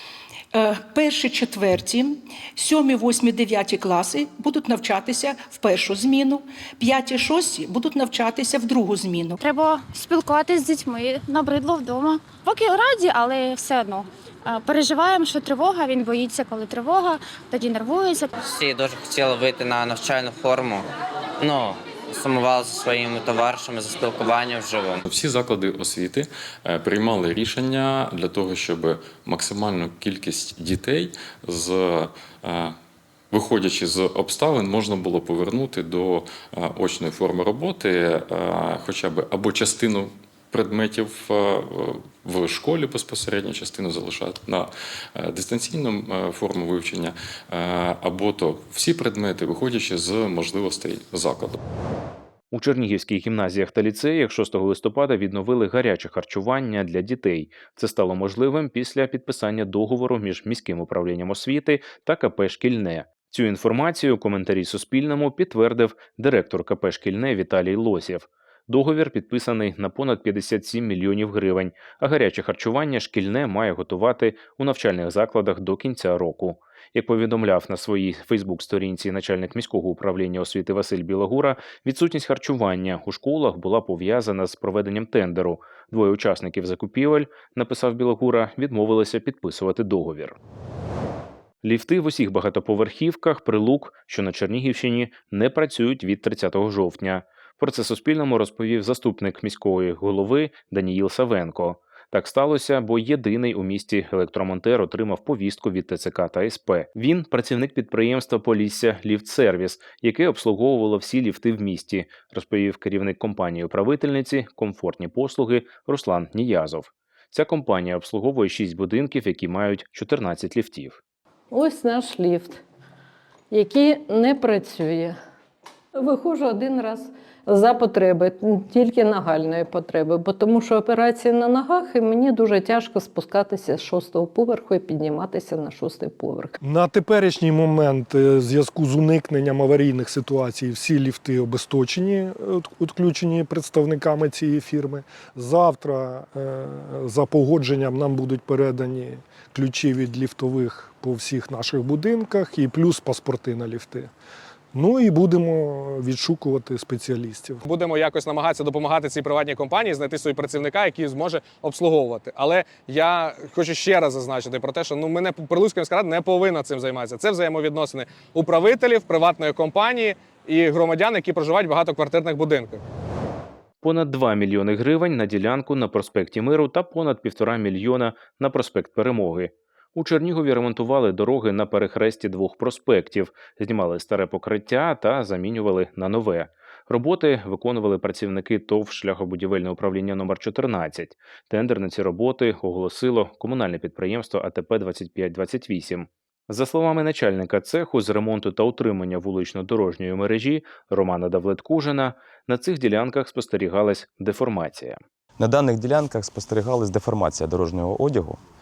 Е, Перші, четверті, сьомі, восьмі, дев'яті класи будуть навчатися в першу зміну, п'яті, шості будуть навчатися в другу зміну. Треба спілкуватися з дітьми, набридло вдома. Поки раді, але все одно. Е, Переживаємо, що тривога, він боїться, коли тривога, тоді нервується. Всі дуже хотіли вийти на навчальну форму. Ну, сумували за своїми товаришами за спілкуванням вживу. Всі заклади освіти е, приймали рішення для того, щоб максимальну кількість дітей з е, Виходячи з обставин, можна було повернути до е, очної форми роботи хоча б або частину предметів в школі безпосередньо, частину залишати на дистанційну форму вивчення, або то всі предмети, виходячи з можливостей закладу. У Чернігівських гімназіях та ліцеях 6 листопада відновили гаряче харчування для дітей. Це стало можливим після підписання договору між міським управлінням освіти та КП Шкільне. Цю інформацію у коментарі Суспільному підтвердив директор КП Шкільне Віталій Лосєв. Договір підписаний на понад 57 мільйонів гривень, а гаряче харчування шкільне має готувати у навчальних закладах до кінця року. Як повідомляв на своїй Фейсбук-сторінці начальник міського управління освіти Василь Білогура, відсутність харчування у школах була пов'язана з проведенням тендеру. Двоє учасників закупівель, написав Білогура, відмовилися підписувати договір. Ліфти в усіх багатоповерхівках прилук, що на Чернігівщині, не працюють від 30 жовтня. Про це Суспільному розповів заступник міської голови Даніїл Савенко. Так сталося, бо єдиний у місті електромонтер отримав повістку від ТЦК та СП. Він працівник підприємства Полісся Ліфтсервіс, яке обслуговувало всі ліфти в місті, розповів керівник компанії управительниці комфортні послуги Руслан Ніязов. Ця компанія обслуговує 6 будинків, які мають 14 ліфтів. Ось наш ліфт, який не працює. Виходжу один раз за потреби, тільки нагальної потреби, бо тому що операція на ногах, і мені дуже тяжко спускатися з шостого поверху і підніматися на шостий поверх. На теперішній момент е, в зв'язку з уникненням аварійних ситуацій всі ліфти обесточені, е, відключені представниками цієї фірми. Завтра е, за погодженням нам будуть передані ключі від ліфтових по всіх наших будинках і плюс паспорти на ліфти. Ну і будемо відшукувати спеціалістів. Будемо якось намагатися допомагати цій приватній компанії знайти собі працівника, який зможе обслуговувати. Але я хочу ще раз зазначити про те, що ну ми не Прилуцька міська рада не повинна цим займатися. Це взаємовідносини управителів, приватної компанії і громадян, які проживають в багатоквартирних будинках. Понад 2 мільйони гривень на ділянку на проспекті Миру та понад півтора мільйона на проспект Перемоги. У Чернігові ремонтували дороги на перехресті двох проспектів, знімали старе покриття та замінювали на нове. Роботи виконували працівники ТОВ шляхобудівельне управління номер 14 Тендер на ці роботи оголосило комунальне підприємство АТП 2528. За словами начальника цеху з ремонту та утримання вулично-дорожньої мережі Романа Давлеткужина, на цих ділянках спостерігалась деформація. На даних ділянках спостерігалась деформація дорожнього одягу,